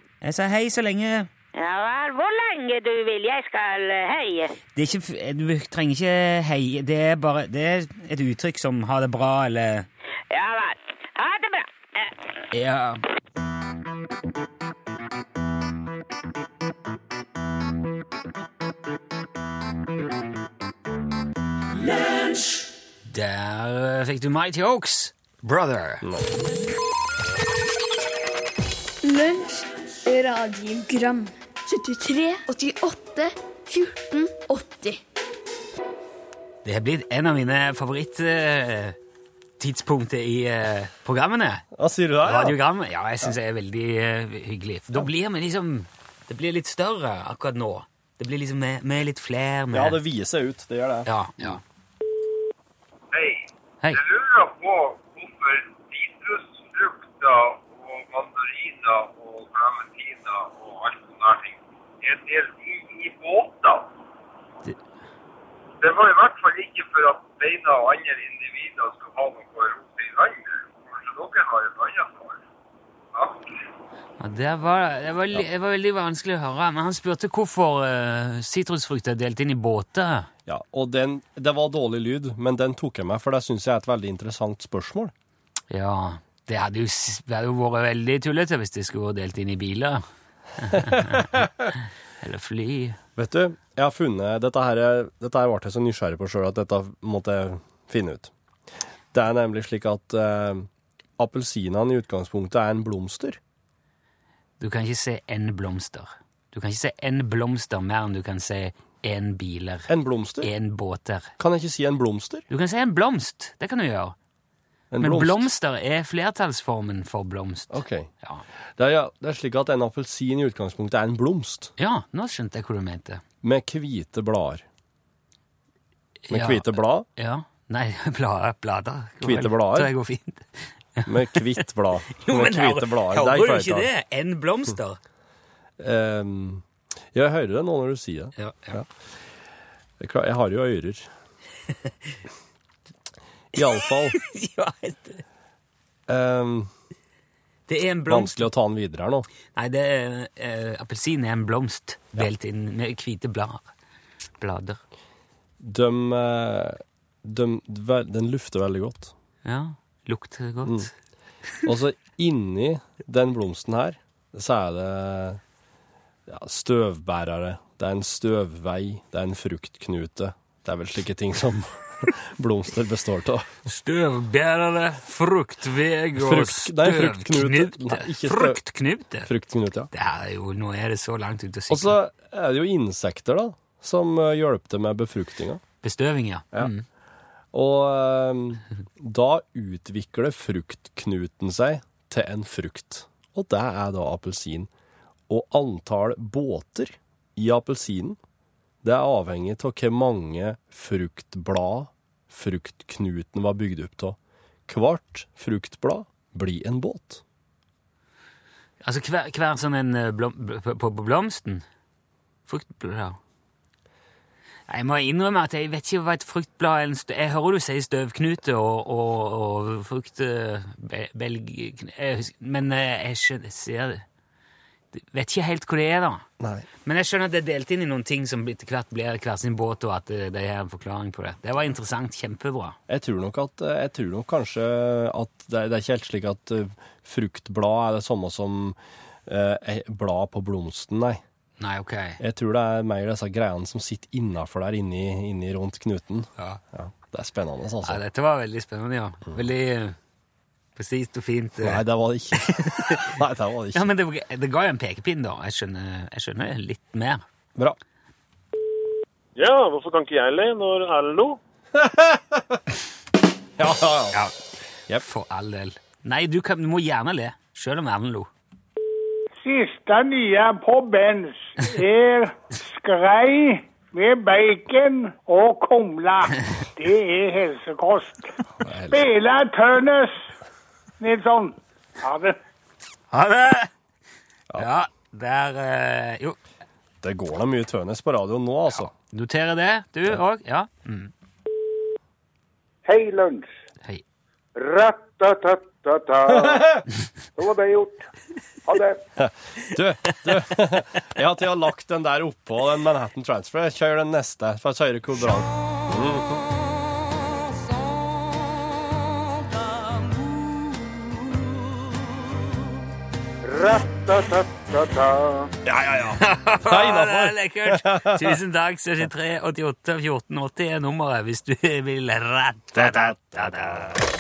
Jeg sa hei så lenge. Ja vel, hvor lenge du vil jeg skal eh, heie. Det er ikke, f- eh, du trenger ikke hei. Det er bare det er et uttrykk som ha det bra, eller Ja vel. Ha det bra. Eh. Ja. Der eh, fikk du Mighty Oaks, brother. Lunsj, radiogram 73, 88, 14, 80 Det har blitt en av mine favorittidspunkter i eh, programmene. Hva sier du der? Ja? Radiogram. Ja, jeg syns det er veldig eh, hyggelig. For da blir vi liksom Det blir litt større akkurat nå. Det blir liksom med, med litt flere med ja, det vier seg ut. Det gjør det. ja, ja. Hei. Hei. Jeg lurer på hvorfor sitrusfrukter og mandariner og clementiner og alt sånne her ting er delt inn i båter. Det- Det var i hvert fall ikke for at beina og andre individer skulle ha noe å rote i landet. Kanskje dere har et annet svar? Takk. Ja, det, var, det, var, li- det var veldig vanskelig å høre. Men han spurte hvorfor eh, sitrusfrukt er delt inn i båter. Ja, og den, det var dårlig lyd, men den tok jeg meg, for det syns jeg er et veldig interessant spørsmål. Ja, det hadde jo, s- det hadde jo vært veldig tullete hvis det skulle vært delt inn i biler. Eller fly. Vet du, jeg har funnet Dette her, dette her ble jeg så nysgjerrig på sjøl at dette måtte jeg finne ut. Det er nemlig slik at eh, appelsinene i utgangspunktet er en blomster. Du kan ikke se én blomster. Du kan ikke se én blomster mer enn du kan se én biler, En blomster? én båter. Kan jeg ikke si en blomster? Du kan si en blomst, det kan du gjøre. En Men blomster er flertallsformen for blomst. Ok. Ja. Det er, ja, det er slik at en appelsin i utgangspunktet er en blomst ja, nå skjønte jeg hva du mente. med hvite blader. Med Ja. hvite blad? Ja. Nei, blader. blader. Hvite blader? Det går fint. Med hvitt blad. med hvite blader. Det er hører du kvalitet. ikke det? En blomster. Ehm, jeg hører det nå når du sier det. Ja, ja. Jeg klar- Jeg har jo ører. Iallfall ja, det- um, det er en blomst. Vanskelig å ta den videre her nå. Nei, det er, eh, appelsin er en blomst delt inn med hvite blader. Blader. De, eh, de, ver- den lufter veldig godt. Ja, lukter godt. Og så inni den blomsten her, så er det ja, støvbærere. Det er en støvvei, det er en fruktknute. Det er vel slike ting som blomster består av. Støvbærere, fruktveg og Frukt- nei, fruktknute. Nei, støvknute. ikke støv- Fruktknute. Fruktknute, ja. Det er jo, nå er det så langt ut å Og så sykle. er det jo insekter, da, som eh, hjelper til med befruktninga. Bestøving, ja. Mm. Og eh, da utvikler fruktknuten seg til en frukt, og det er da appelsin. Og antall båter i appelsinen, det er avhengig av hvor mange fruktblad fruktknuten var bygd opp av. Hvert fruktblad blir en båt. Altså hver, hver sånn en eh, blom, bl- på, på blomsten? Fruktblad Nei, Jeg må innrømme at jeg vet ikke hva et fruktblad er. en stø- Jeg hører du sier støvknute og, og, og eh, fruktbelg... Men eh, jeg skjønner jeg ser det. Jeg vet ikke helt hva det er, da. Nei. Men jeg skjønner at det er delt inn i noen ting som etter hvert blir hver sin båt, og at eh, det er en forklaring på det. Det var interessant. Kjempebra. Jeg tror nok at Jeg tror nok kanskje at det, det er ikke helt slik at eh, fruktblad er det samme som eh, eh, blad på blomsten, nei. Nei, ok. Jeg tror det er mer disse greiene som sitter innafor der, inni, inni rundt knuten. Ja. Ja, det er spennende, Ja, altså. dette var veldig spennende, ja. Veldig eh, Presist og fint. eh. Nei, det var det ikke. Nei, det var det Ja, ikke. men det, det ga jo en pekepinn, da. Jeg skjønner, jeg skjønner litt mer. Bra. Ja, hvorfor kan ikke jeg le når Erlend lo? Ja, ja, ja. Ja. Jep. For all del. Nei, du, kan, du må gjerne le, sjøl om Erlend lo. Siste nye på Benz er skrei med bacon og kumle. Det er helsekost. Spela Tønnes, Nilsson. Ha det. Ha det! Ja, der eh, Jo, Det går da mye tønes på radioen nå, altså. noterer det, du òg. Ja. Mm. Hei, lunsj. Hei. Rattatatata. Så var det gjort. Ha det. Du, du. Jeg har til å ha lagt den der oppå den Manhattan Transfer. Jeg kjører den neste. For jeg kjører Kobran. Rattatatata. Ja, ja, ja. Det er Ja, det er innafor. lekkert. Tusen takk. 73 88 1480 er nummeret hvis du vil rattatatata.